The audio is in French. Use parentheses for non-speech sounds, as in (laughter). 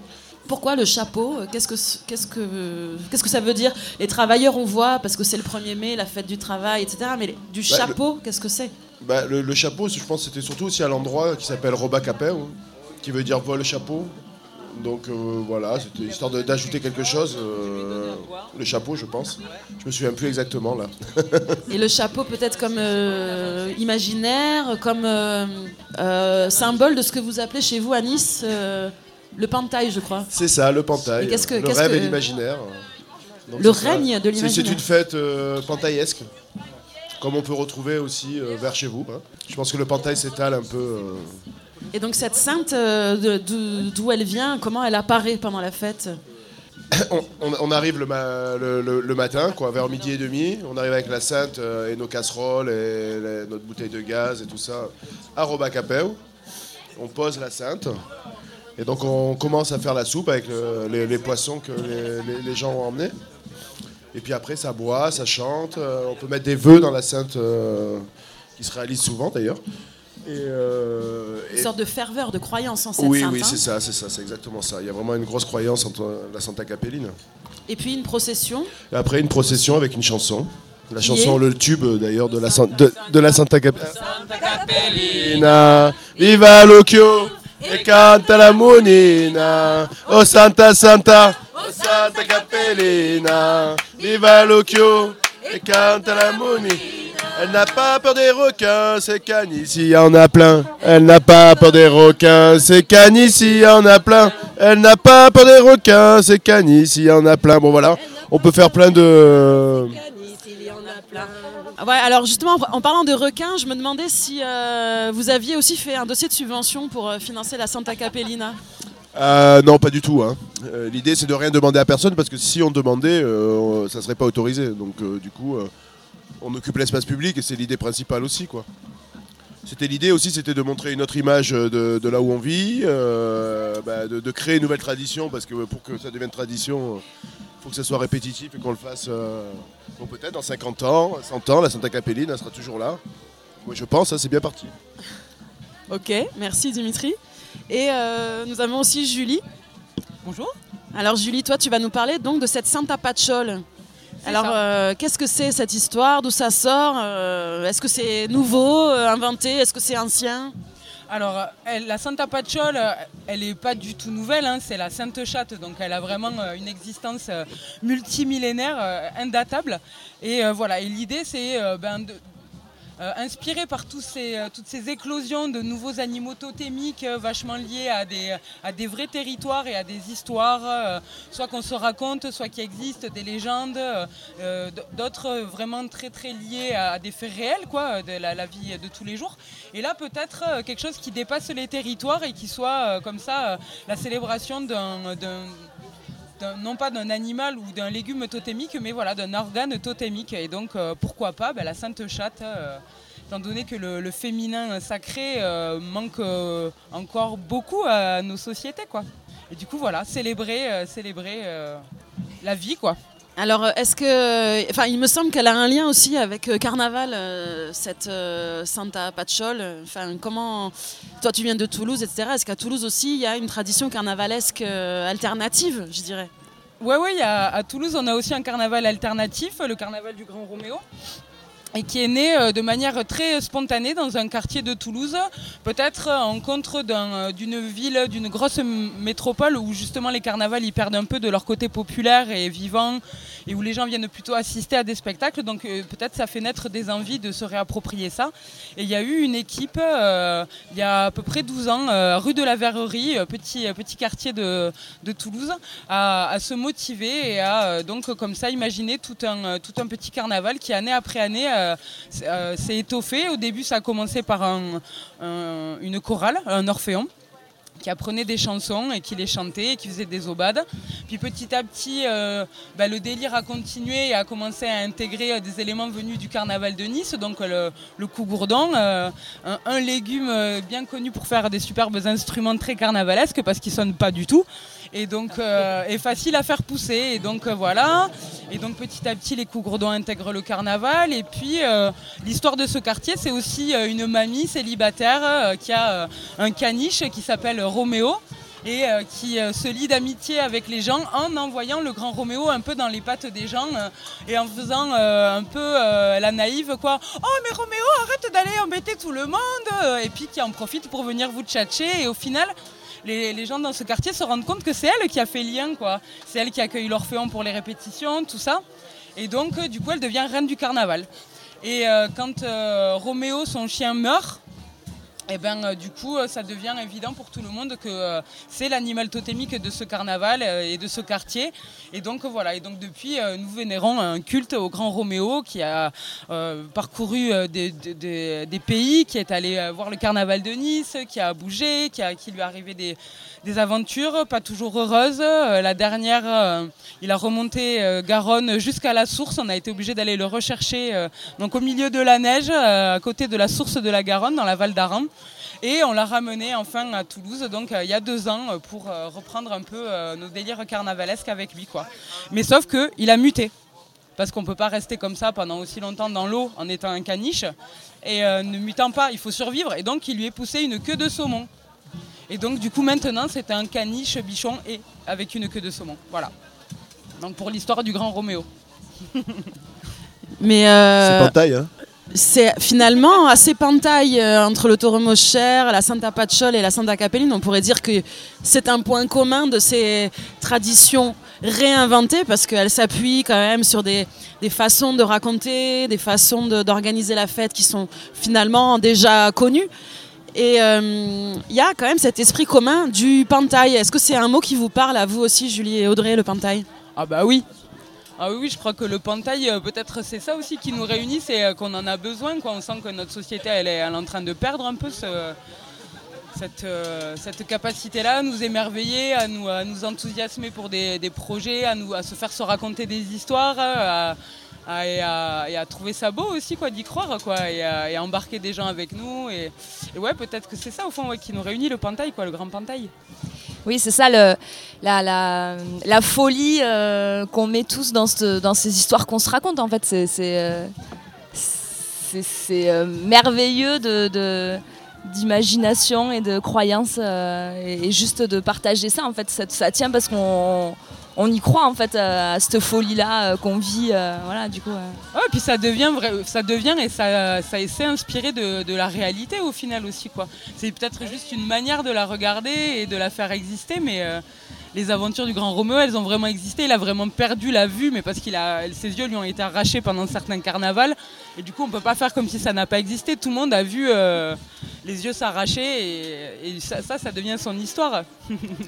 Pourquoi le chapeau? Qu'est-ce que qu'est-ce que qu'est-ce que ça veut dire? Les travailleurs, on voit parce que c'est le 1er mai, la fête du travail, etc. Mais du Bah, chapeau, qu'est-ce que c'est? Bah, le, le chapeau, je pense, c'était surtout aussi à l'endroit qui s'appelle Roba Capel, qui veut dire vol chapeau. Donc euh, voilà, c'était histoire d'ajouter quelque chose. euh, le chapeau, je pense. Je me souviens plus exactement là. (laughs) Et le chapeau peut-être comme euh, imaginaire, comme symbole de ce que vous appelez chez vous à Nice le pantail, je crois. C'est ça, le pantail. Que- le rêve que- et l'imaginaire. Le ça. règne de l'imaginaire. C'est une fête euh, pantaillesque, comme on peut retrouver aussi euh, vers chez vous. hein. Je pense que le pantail s'étale un peu. euh, Et donc cette sainte, d'où elle vient, comment elle apparaît pendant la fête (coughs) on, on- on arrive le, ma- le- le- le matin, quoi, vers midi et demi. On arrive avec la Sainte et nos casseroles et les- notre bouteille de gaz et tout ça à Robacapeu. On pose la Sainte. Et donc on commence à faire la soupe avec le- les, les poissons que les, les- les gens ont emmenés. Et puis après, ça boit, ça chante. euh, on peut mettre des vœux dans la Sainte, euh, qui se réalisent souvent d'ailleurs. Et, euh, Une et- sorte de ferveur, de croyance en cette oui, sainte. oui, hein. c'est ça, c'est ça, c'est exactement ça. Il y a vraiment une grosse croyance en la Santa Capellina. Et puis une procession. Et après, une procession avec une chanson. La chanson, le tube d'ailleurs de de, de la Santa Capellina. Viva l'occhio e canta la monina. Oh Santa Santa, oh Santa Capellina, viva l'occhio et canta la monina. Elle n'a pas peur des requins, c'est canne ici, y en a plein. Elle n'a pas peur des requins, c'est canne ici, y en a plein. Elle n'a pas peur des requins, c'est canne ici, y en a plein. Bon voilà, on peut faire plein de... Ouais, alors justement, en parlant de requins, je me demandais si euh, vous aviez aussi fait un dossier de subvention pour euh, financer la Santa Capellina. Euh, non, pas du tout. hein. L'idée, c'est de rien demander à personne parce que si on demandait, ça serait pas autorisé. Donc, du coup, on occupe l'espace public et c'est l'idée principale aussi, quoi. C'était l'idée aussi, c'était de montrer une autre image de, de là où on vit, euh, bah, de, créer une nouvelle tradition parce que pour que ça devienne tradition, il faut que ça soit répétitif et qu'on le fasse. euh, peut-être dans 50 ans, 100 ans, la Santa Capellina sera toujours là. Moi, je pense, hein, c'est bien parti. Ok, merci Dimitri. Et euh, nous avons aussi Julie. Bonjour. Alors Julie, toi tu vas nous parler donc de cette Santa Pacciole. Alors euh, qu'est-ce que c'est cette histoire? D'où ça sort? Euh, Est-ce que c'est nouveau, euh, inventé? Est-ce que c'est ancien? Alors, elle- la Santa euh, elle n'est pas du tout nouvelle, hein, c'est la Sainte Chatte, donc elle a vraiment une existence multimillénaire, indatable. Et voilà, et l'idée c'est ben, de- euh, inspiré par euh, toutes ces éclosions de nouveaux animaux totémiques euh, vachement liés à des, vrais territoires et à des histoires, soit qu'on se raconte, soit qui existent, des légendes, d'autres vraiment très très liés à, des faits réels, quoi, de la, vie de tous les jours. Et là peut-être quelque chose qui dépasse les territoires et qui soit comme ça la célébration d'un... non pas d'un animal ou d'un légume totémique, mais voilà, d'un organe totémique. Et donc, euh, pourquoi pas ben, la Sainte Chatte, euh, étant donné que le, féminin sacré euh, manque encore beaucoup à nos sociétés, quoi. Et du coup, voilà, célébrer, célébrer la vie, quoi. Alors, euh, est-ce que. Enfin, il me semble qu'elle a un lien aussi avec euh, Carnaval, euh, cette euh, Santa Pacciole. Enfin, comment. Toi, tu viens de Toulouse, etc. Est-ce qu'à Toulouse aussi, il y a une tradition carnavalesque euh, alternative, je dirais? Ouais, ouais, y a- à Toulouse, on a aussi un carnaval alternatif, le carnaval du Grand Roméo. Et qui est né euh, de manière très spontanée dans un quartier de Toulouse, peut-être en contre euh, d'une ville, d'une grosse métropole où justement les carnavals ils perdent un peu de leur côté populaire et vivant et où les gens viennent plutôt assister à des spectacles. Donc euh, peut-être ça fait naître des envies de se réapproprier ça. Et il y a eu une équipe il y a à peu près 12 ans, rue de la Verrerie, petit, petit quartier de, de Toulouse, à, à se motiver et à donc comme ça imaginer tout un, tout un petit carnaval qui année après année euh, s- euh, s'est étoffé. Au début ça a commencé par un- un- une chorale, un orphéon qui apprenait des chansons et qui les chantait et qui faisait des aubades. Puis petit à petit, euh, bah, le délire a continué et a commencé à intégrer euh, des éléments venus du carnaval de Nice, donc euh, le, le cougourdon, euh, un, légume euh, bien connu pour faire des superbes instruments très carnavalesques parce qu'il sonne pas du tout et donc euh, est facile à faire pousser. Et donc euh, voilà. Et donc petit à petit les cougourdons intègrent le carnaval. Et puis euh, l'histoire de ce quartier c'est aussi une mamie célibataire qui a un caniche qui s'appelle Roméo et qui se lie d'amitié avec les gens en envoyant le grand Roméo un peu dans les pattes des gens et en faisant un peu la naïve quoi. Oh mais Roméo arrête d'aller embêter tout le monde! Et puis qui en profite pour venir vous tchatcher. Et au final les, gens dans ce quartier se rendent compte que c'est elle qui a fait lien quoi. C'est elle qui accueille l'Orphéon pour les répétitions, tout ça. Et donc euh, du coup elle devient reine du carnaval. Et euh, quand euh, Roméo son chien meurt, et ben, euh, du coup, euh, ça devient évident pour tout le monde que euh, c'est l'animal totémique de ce carnaval et de ce quartier. Et donc voilà. Et donc depuis, nous vénérons un culte au Grand Roméo qui a parcouru des, pays, qui est allé voir le carnaval de Nice, qui a bougé, qui, a, qui lui est arrivé des, des aventures pas toujours heureuses. La dernière, il a remonté Garonne jusqu'à la source. On a été obligé d'aller le rechercher donc au milieu de la neige, à côté de la source de la Garonne, dans la Val d'Aran. Et on l'a ramené enfin à Toulouse, donc euh, il y a deux ans, euh, pour euh, reprendre un peu nos délires carnavalesques avec lui. Quoi. Mais sauf qu'il a muté. Parce qu'on ne peut pas rester comme ça pendant aussi longtemps dans l'eau en étant un caniche. Et euh, ne mutant pas, il faut survivre. Et donc il lui est poussé une queue de saumon. Et donc du coup maintenant c'est un caniche bichon et avec une queue de saumon. Voilà. Donc pour l'histoire du grand Roméo. Mais. euh, C'est pas taille, hein c'est finalement assez pantaille euh, entre le taureau Mosher, la Santa Pacciol et la Santa Capelline. On pourrait dire que c'est un point commun de ces traditions réinventées parce qu'elles s'appuient quand même sur des, des façons de raconter, des façons d'organiser la fête qui sont finalement déjà connues. Et euh, il y a quand même cet esprit commun du pantaille. Est-ce que c'est un mot qui vous parle à vous aussi, Julie et Audrey, le pantaille? Ah bah oui. Ah oui, je crois que le pantail, euh, peut-être c'est ça aussi qui nous réunit, c'est euh, qu'on en a besoin. Quoi. On sent que notre société, elle est, en train de perdre un peu ce- cette, euh, cette capacité-là à nous émerveiller, à nous, à nous enthousiasmer pour des, des projets, à, nous, à se faire se raconter des histoires, à- et, à, trouver ça beau aussi, quoi, d'y croire, quoi, et à, embarquer des gens avec nous. Et, ouais, peut-être que c'est ça au fond qui nous réunit, le pantail, quoi, le grand pantail. Oui, c'est ça la, la, folie euh, qu'on met tous dans, cette- dans ces histoires qu'on se raconte. En fait, c'est euh, euh, merveilleux de, d'imagination et de croyance euh, et, et juste de partager ça. En fait, ça, ça tient parce qu'on on y croit en fait à, à cette folie-là euh, qu'on vit. euh, voilà, du coup. euh. Ouais, puis ça devient vrai, ça devient et ça, s'est inspiré de, de la réalité au final aussi quoi. C'est peut-être juste une manière de la regarder et de la faire exister, mais euh, les aventures du grand Roméo, elles ont vraiment existé. Il a vraiment perdu la vue, mais parce qu'il a, ses yeux lui ont été arrachés pendant certains carnavals, et du coup on peut pas faire comme si ça n'a pas existé. Tout le monde a vu euh, les yeux s'arracher, et, et ça, ça, ça devient son histoire.